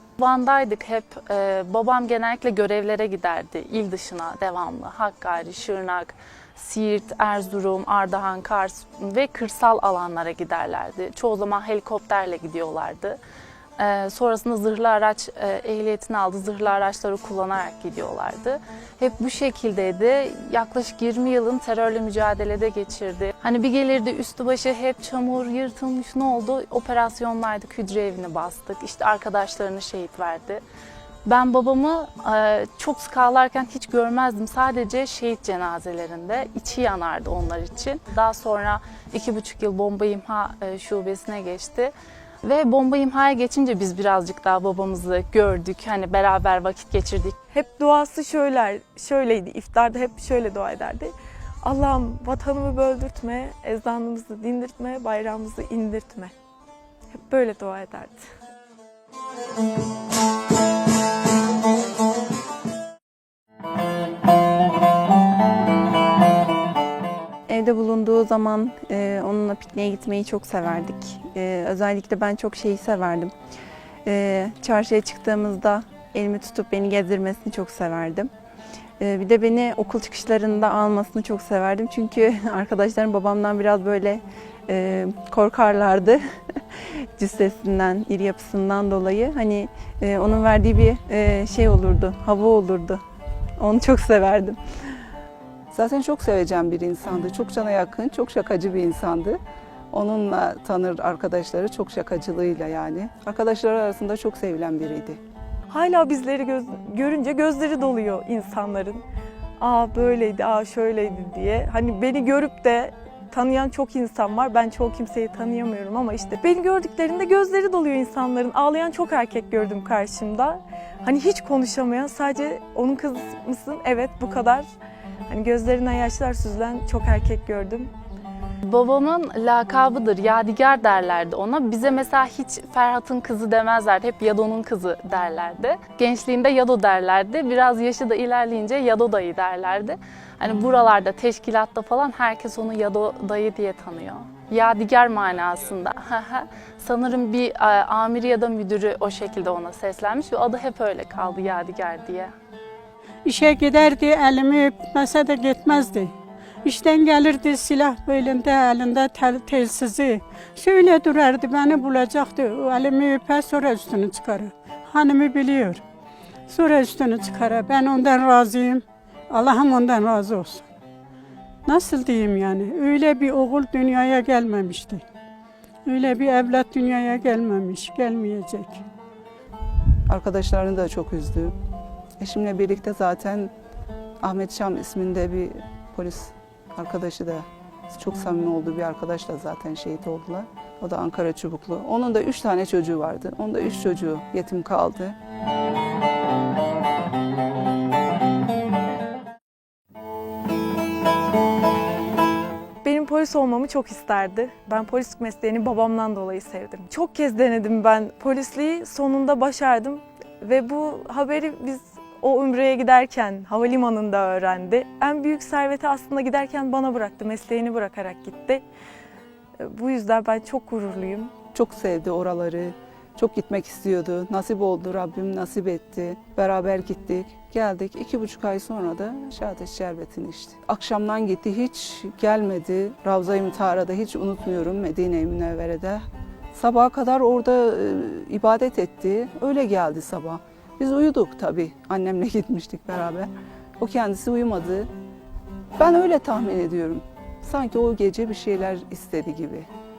Van'daydık hep. E, babam genellikle görevlere giderdi. il dışına devamlı. Hakkari, Şırnak, Siirt, Erzurum, Ardahan, Kars ve kırsal alanlara giderlerdi. Çoğu zaman helikopterle gidiyorlardı. E, sonrasında zırhlı araç e, ehliyetini aldı. Zırhlı araçları kullanarak gidiyorlardı. Hep bu şekildeydi. Yaklaşık 20 yılın terörle mücadelede geçirdi. Hani bir gelirdi üstü başı hep çamur, yırtılmış ne oldu? Operasyonlardaki hücre evini bastık. İşte arkadaşlarını şehit verdi. Ben babamı e, çok sık ağlarken hiç görmezdim. Sadece şehit cenazelerinde içi yanardı onlar için. Daha sonra iki buçuk yıl bomba imha e, şubesine geçti. Ve bomba imhaya geçince biz birazcık daha babamızı gördük. Hani beraber vakit geçirdik. Hep duası şöyle, şöyleydi. İftarda hep şöyle dua ederdi. Allah'ım vatanımı böldürtme, ezanımızı dindirtme, bayrağımızı indirtme. Hep böyle dua ederdi. Evde bulunduğu zaman e, onunla pikniğe gitmeyi çok severdik. E, özellikle ben çok şeyi severdim. E, çarşıya çıktığımızda elimi tutup beni gezdirmesini çok severdim. E, bir de beni okul çıkışlarında almasını çok severdim. Çünkü arkadaşlarım babamdan biraz böyle e, korkarlardı. Cüssesinden, iri yapısından dolayı. Hani e, onun verdiği bir e, şey olurdu, hava olurdu. Onu çok severdim. Zaten çok seveceğim bir insandı. Çok cana yakın, çok şakacı bir insandı. Onunla tanır arkadaşları çok şakacılığıyla yani. Arkadaşları arasında çok sevilen biriydi. Hala bizleri göz- görünce gözleri doluyor insanların. Aa böyleydi, aa şöyleydi diye. Hani beni görüp de tanıyan çok insan var. Ben çoğu kimseyi tanıyamıyorum ama işte beni gördüklerinde gözleri doluyor insanların. Ağlayan çok erkek gördüm karşımda. Hani hiç konuşamayan sadece onun kız mısın? Evet bu kadar. Hani gözlerinden yaşlar süzülen çok erkek gördüm. Babamın lakabıdır, Yadigar derlerdi ona. Bize mesela hiç Ferhat'ın kızı demezlerdi, hep Yado'nun kızı derlerdi. Gençliğinde Yado derlerdi, biraz yaşı da ilerleyince Yado dayı derlerdi. Hani buralarda, teşkilatta falan herkes onu Yado dayı diye tanıyor. Yadigar manasında. Sanırım bir e, amiri ya da müdürü o şekilde ona seslenmiş ve adı hep öyle kaldı Yadigar diye. İşe giderdi, elimi öpmese de gitmezdi. İşten gelirdi silah belinde, elinde tel, telsizi. Şöyle durardı, beni bulacaktı. Elimi öper, sonra üstünü çıkarır. Hanımı biliyor. Sonra üstünü çıkarır. Ben ondan razıyım. Allah'ım ondan razı olsun. Nasıl diyeyim yani? Öyle bir oğul dünyaya gelmemişti. Öyle bir evlat dünyaya gelmemiş, gelmeyecek. Arkadaşlarını da çok üzdü. Eşimle birlikte zaten Ahmet Şam isminde bir polis arkadaşı da çok samimi olduğu bir arkadaş da zaten şehit oldular. O da Ankara Çubuklu. Onun da üç tane çocuğu vardı. Onun da üç çocuğu yetim kaldı. Benim polis olmamı çok isterdi. Ben polislik mesleğini babamdan dolayı sevdim. Çok kez denedim ben polisliği, sonunda başardım. Ve bu haberi biz o Ümre'ye giderken havalimanında öğrendi. En büyük serveti aslında giderken bana bıraktı, mesleğini bırakarak gitti. Bu yüzden ben çok gururluyum. Çok sevdi oraları. Çok gitmek istiyordu. Nasip oldu, Rabbim nasip etti. Beraber gittik. Geldik. iki buçuk ay sonra da şehadet şerbetini içti. Akşamdan gitti. Hiç gelmedi. Ravza-i Mütahara'da hiç unutmuyorum Medine-i Münevvere'de. Sabaha kadar orada e, ibadet etti. Öyle geldi sabah. Biz uyuduk tabii. Annemle gitmiştik beraber. O kendisi uyumadı. Ben öyle tahmin ediyorum. Sanki o gece bir şeyler istedi gibi.